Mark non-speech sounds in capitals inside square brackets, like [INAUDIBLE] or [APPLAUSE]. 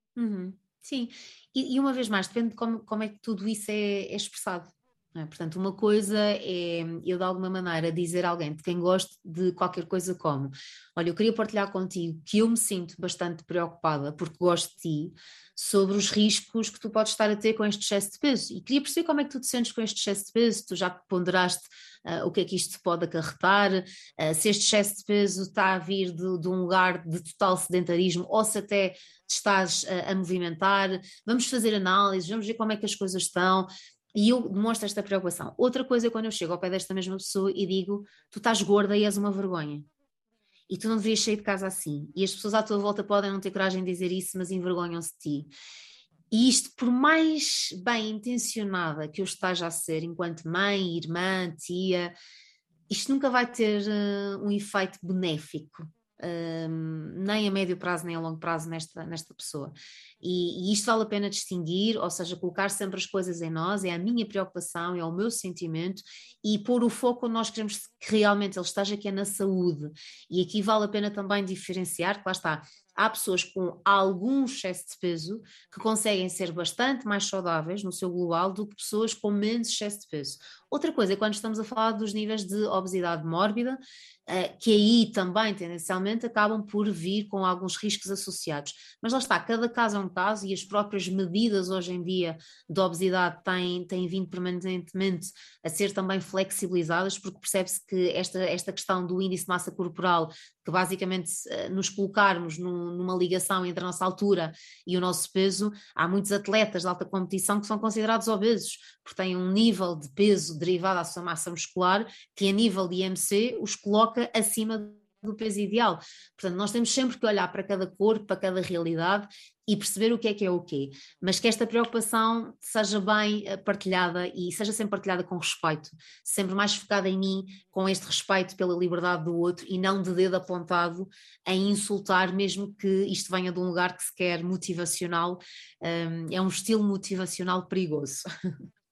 Uhum. Sim, e, e, uma vez mais, depende de como, como é que tudo isso é, é expressado. É? Portanto, uma coisa é eu de alguma maneira dizer a alguém de quem gosto de qualquer coisa como olha, eu queria partilhar contigo que eu me sinto bastante preocupada porque gosto de ti sobre os riscos que tu podes estar a ter com este excesso de peso e queria perceber como é que tu te sentes com este excesso de peso, tu já ponderaste uh, o que é que isto pode acarretar, uh, se este excesso de peso está a vir de, de, um lugar de total sedentarismo ou se até estás uh, a movimentar, vamos fazer análises, vamos ver como é que as coisas estão, e eu demonstro esta preocupação. Outra coisa é quando eu chego ao pé desta mesma pessoa e digo: Tu estás gorda e és uma vergonha. E tu não deverias sair de casa assim. E as pessoas à tua volta podem não ter coragem de dizer isso, mas envergonham-se de ti. E isto, por mais bem intencionada que eu esteja a ser, enquanto mãe, irmã, tia, isto nunca vai ter uh, um efeito benéfico nem a médio prazo nem a longo prazo nesta, nesta pessoa. E, e, isto vale a pena distinguir, ou seja, colocar sempre as coisas em nós, é a minha preocupação, é o meu sentimento, e pôr o foco onde nós queremos que realmente ele esteja, que é na saúde. E aqui vale a pena também diferenciar, que lá está, há pessoas com algum excesso de peso que conseguem ser bastante mais saudáveis no seu global do que pessoas com menos excesso de peso. Outra coisa é quando estamos a falar dos níveis de obesidade mórbida, eh, que aí também tendencialmente acabam por vir com alguns riscos associados. Mas lá está, cada caso é um caso e as próprias medidas hoje em dia de obesidade têm, têm vindo permanentemente a ser também flexibilizadas, porque percebe-se que esta, esta questão do índice de massa corporal, que basicamente eh, nos colocarmos num, numa ligação entre a nossa altura e o nosso peso, há muitos atletas de alta competição que são considerados obesos, porque têm um nível de peso derivado da sua massa muscular que a nível de IMC os coloca acima do peso ideal. Portanto, nós temos sempre que olhar para cada corpo, para cada realidade e perceber o que é que é o quê. Mas que esta preocupação seja bem eh, partilhada e seja sempre partilhada com respeito, sempre mais focada em mim, com este respeito pela liberdade do outro e não de dedo apontado em insultar, mesmo que isto venha de um lugar que se quer motivacional. Um, é um estilo motivacional perigoso. [LAUGHS]